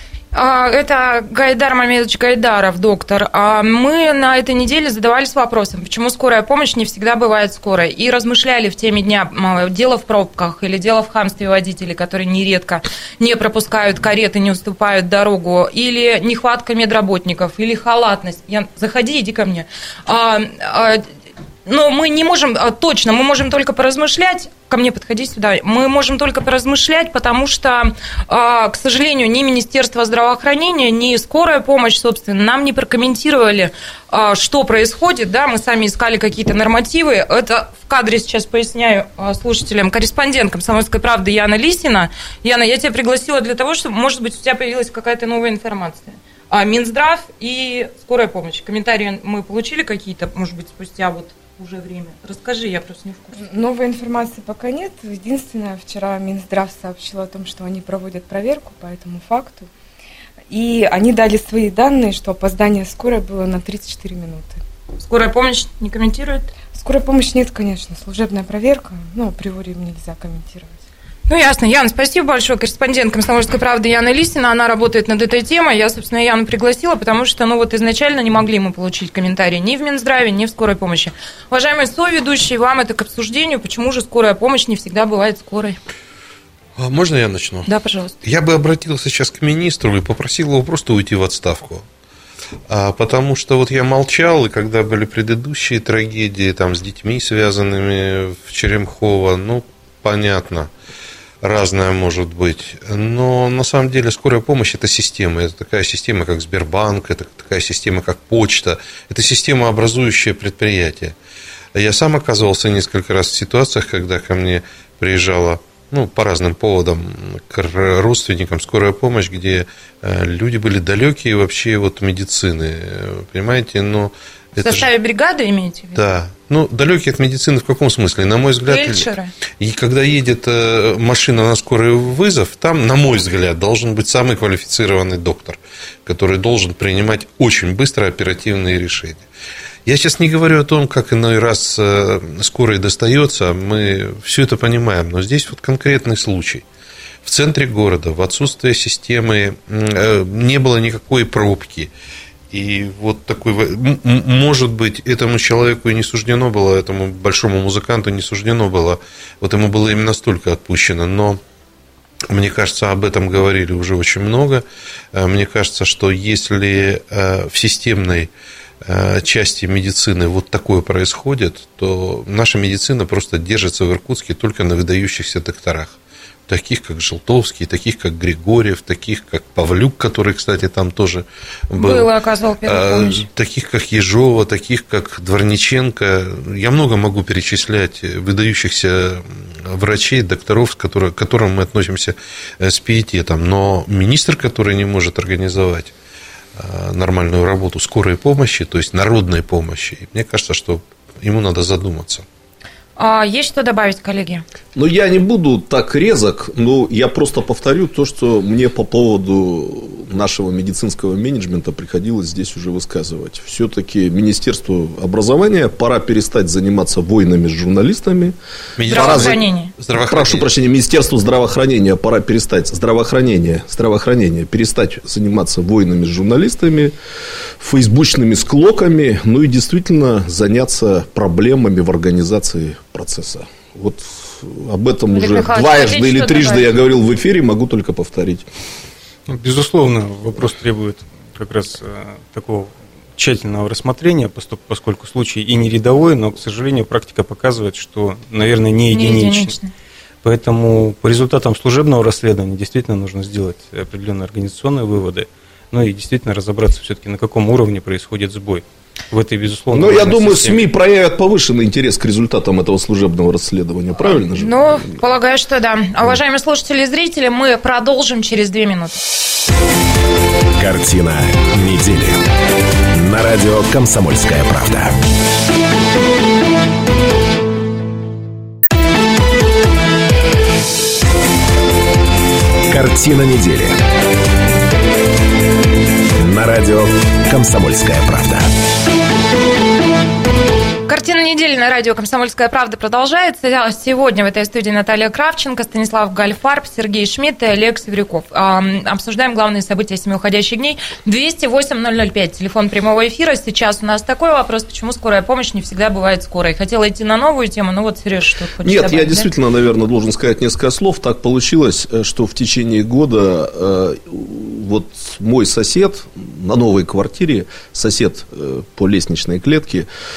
А, Это Гайдар Мамедович Гайдаров, доктор. А Мы на этой неделе задавались вопросом, почему скорая помощь не всегда бывает скорой. И размышляли в теме дня, дело в пробках или дело в хамстве водителей, которые нередко не пропускают кареты, не уступают дорогу, или нехватка медработников, или халатность. Я, заходи, иди ко мне. Но мы не можем, а, точно, мы можем только поразмышлять, ко мне подходи сюда, мы можем только поразмышлять, потому что, а, к сожалению, ни Министерство здравоохранения, ни скорая помощь, собственно, нам не прокомментировали, а, что происходит, да, мы сами искали какие-то нормативы, это в кадре сейчас поясняю слушателям, корреспондент «Комсомольской правды» Яна Лисина. Яна, я тебя пригласила для того, чтобы, может быть, у тебя появилась какая-то новая информация. Минздрав и скорая помощь. Комментарии мы получили какие-то, может быть, спустя вот уже время. Расскажи, я просто не в курсе. Новой информации пока нет. Единственное, вчера Минздрав сообщил о том, что они проводят проверку по этому факту. И они дали свои данные, что опоздание скорой было на 34 минуты. Скорая помощь не комментирует? Скорой помощи нет, конечно, служебная проверка, но априори нельзя комментировать. Ну, ясно. Яна, спасибо большое. Корреспондент «Комсомольской правды» Яна Лисина. Она работает над этой темой. Я, собственно, Яну пригласила, потому что, ну, вот изначально не могли мы получить комментарии ни в Минздраве, ни в скорой помощи. Уважаемые соведущие, вам это к обсуждению. Почему же скорая помощь не всегда бывает скорой? А можно я начну? Да, пожалуйста. Я бы обратился сейчас к министру и попросил его просто уйти в отставку. А, потому что вот я молчал, и когда были предыдущие трагедии там, с детьми, связанными в Черемхово, ну, понятно, разное может быть. Но на самом деле скорая помощь – это система. Это такая система, как Сбербанк, это такая система, как почта. Это система, образующая предприятие. Я сам оказывался несколько раз в ситуациях, когда ко мне приезжала ну, по разным поводам к родственникам скорая помощь, где э, люди были далекие вообще от медицины, понимаете, но в составе же... бригады имеете в виду? Да. Ну, далекие от медицины в каком смысле? На мой взгляд... Фельдшеры. И когда едет э, машина на скорый вызов, там, на мой взгляд, должен быть самый квалифицированный доктор, который должен принимать очень быстро оперативные решения. Я сейчас не говорю о том, как иной раз э, скорой достается, мы все это понимаем, но здесь вот конкретный случай. В центре города, в отсутствие системы, э, не было никакой пробки. И вот такой, может быть, этому человеку и не суждено было, этому большому музыканту не суждено было, вот ему было именно столько отпущено, но мне кажется, об этом говорили уже очень много. Э, мне кажется, что если в системной Э, части медицины вот такое происходит, то наша медицина просто держится в Иркутске только на выдающихся докторах. Таких, как Желтовский, таких, как Григорьев, таких, как Павлюк, который, кстати, там тоже был. Был оказывал первую помощь. Таких, как Ежова, таких, как Дворниченко. Я много могу перечислять выдающихся врачей, докторов, к которым мы относимся э, с пиететом. Но министр, который не может организовать Э, нормальную работу скорой помощи, то есть народной помощи. Мне кажется, что ему надо задуматься. А есть что добавить, коллеги? Ну, я не буду так резок, но я просто повторю то, что мне по поводу нашего медицинского менеджмента приходилось здесь уже высказывать. Все-таки Министерству образования пора перестать заниматься войнами с журналистами. Здравоохранение. Пора... здравоохранение. Прошу прощения, Министерству здравоохранения пора перестать здравоохранение, здравоохранение, перестать заниматься войнами с журналистами, фейсбучными склоками, ну и действительно заняться проблемами в организации процесса. Вот об этом Олег уже Михайлович, дважды или трижды добавить? я говорил в эфире, могу только повторить. Безусловно, вопрос требует как раз э, такого тщательного рассмотрения, поскольку случай и не рядовой, но, к сожалению, практика показывает, что, наверное, не единичный. Не единичный. Поэтому по результатам служебного расследования действительно нужно сделать определенные организационные выводы, ну и действительно разобраться все-таки, на каком уровне происходит сбой в этой, безусловно, Но я думаю, системе. СМИ проявят повышенный интерес к результатам этого служебного расследования, правильно же? Ну, полагаю, что да. Уважаемые слушатели и зрители, мы продолжим через две минуты. Картина недели. На радио «Комсомольская правда». Картина недели. На радио «Комсомольская правда». Недели на радио «Комсомольская правда» продолжается. Сегодня в этой студии Наталья Кравченко, Станислав Гальфарб, Сергей Шмидт и Олег Северяков. Обсуждаем главные события семи уходящих дней. 208-005, телефон прямого эфира. Сейчас у нас такой вопрос, почему скорая помощь не всегда бывает скорой. Хотела идти на новую тему, но вот, Сереж, что хочешь Нет, добавить, я да? действительно, наверное, должен сказать несколько слов. Так получилось, э, что в течение года э, вот мой сосед на новой квартире, сосед э, по лестничной клетке,